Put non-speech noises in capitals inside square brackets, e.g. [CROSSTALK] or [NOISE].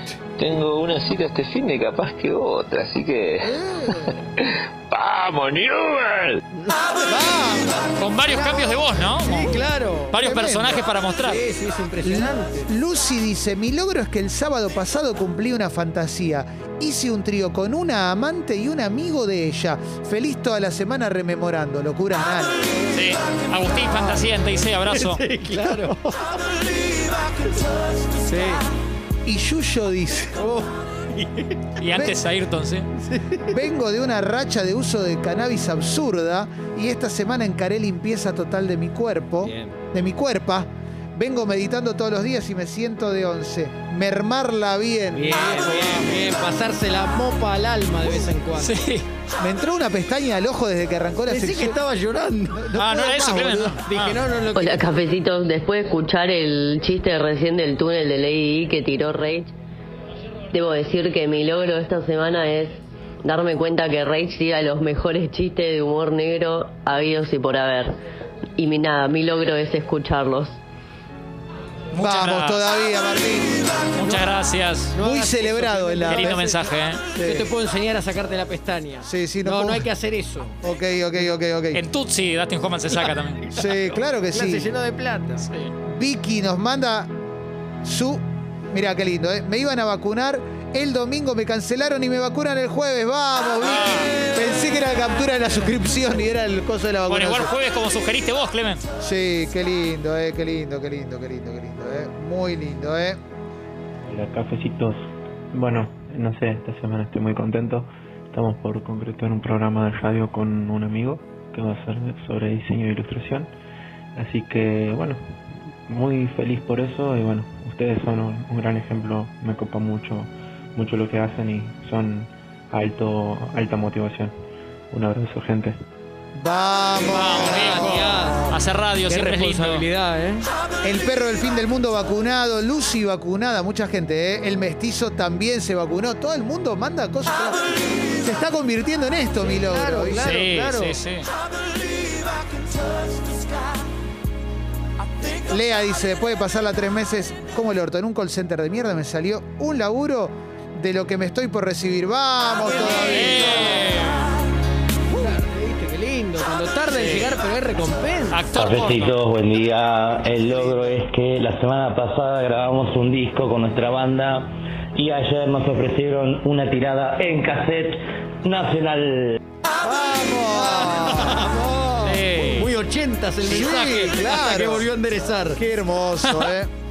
Tengo una cita este fin de capaz que otra, así que... [LAUGHS] ¡Vamos, Newell! Con varios cambios de voz, ¿no? Sí, claro. Varios personajes para mostrar. Sí, sí, es impresionante. Lucy dice, mi logro es que el sábado pasado cumplí una fantasía. Hice un trío con una amante y un amigo de ella. Feliz toda la semana rememorando. Locura anal. Sí. Agustín Fantasía en TIC, abrazo. [LAUGHS] Sí, claro. Sí. Y Yuyo dice... Oh, Y antes Ayrton, sí. Vengo de una racha de uso de cannabis absurda y esta semana encaré limpieza total de mi cuerpo, Bien. de mi cuerpo. Vengo meditando todos los días y me siento de once. Mermarla bien. bien, bien, bien. Pasarse la mopa al alma de vez en cuando. Sí. Me entró una pestaña al ojo desde que arrancó la Pensé que sección. estaba llorando. Ah, no puedo era eso, más, Clemen, boludo. no. Dije, Ah. no, no, lo que. Hola, cafecitos. Después de escuchar el chiste recién del túnel de Lady Di que tiró Rage, debo decir que mi logro esta semana es darme cuenta que Rage tira los mejores chistes de humor negro habidos y por haber. Y mi, nada, mi logro es escucharlos. Muchas Vamos gracias. todavía, Martín. Muchas gracias. No Muy hagas celebrado eso, el Qué lindo lado. mensaje, ¿eh? Sí. Yo te puedo enseñar a sacarte la pestaña. Sí, sí, no no. No, puedo- hay que hacer eso. Ok, ok, ok, ok. En Tutsi, Dustin Hoffman se saca [LAUGHS] también. Sí, claro que La se sí. llenó de plata. Vicky nos manda su. Mirá qué lindo, ¿eh? Me iban a vacunar el domingo, me cancelaron y me vacunan el jueves. Vamos, Vicky. Pensé que era la captura de la suscripción y era el coso de la Ah. Bueno, igual vacunación. jueves como sugeriste vos, Clemen. Sí, qué lindo, ¿eh? Qué lindo, qué lindo, qué lindo, qué lindo, ¿eh? Muy lindo, ¿eh? Hola, cafecitos. Bueno, no sé, esta semana estoy muy contento. Estamos por concretar un programa de radio con un amigo que va a ser sobre diseño e ilustración. Así que, bueno, muy feliz por eso y bueno, ustedes son un, un gran ejemplo. Me copa mucho, mucho lo que hacen y son alto, alta motivación. Un abrazo, gente. Vamos. Vamos, ah. viejo. Hacer radio, Ah, Qué siempre es lindo. responsabilidad, ¿eh? El perro del fin del mundo vacunado, Lucy vacunada, mucha gente, ¿eh? El mestizo también se vacunó. Todo el mundo manda cosas. Se está convirtiendo en esto, Milogro. Claro, Y- claro. sí, sí, sí. Lea dice, después de pasarla tres meses, como el orto, en un call center de mierda me salió un laburo de lo que me estoy por recibir. Vamos todavía. Eh, Viste qué lindo. Cuando tarda en llegar, pero hay recompensa. actor porno. Cafecitos, buen día. El logro es que la semana pasada grabamos un disco con nuestra banda y ayer nos ofrecieron una tirada en cassette nacional. Vamos. Eh, Muy ochentas el Sí, mensaje. Hasta claro. que volvió a enderezar. Qué hermoso, ¿eh?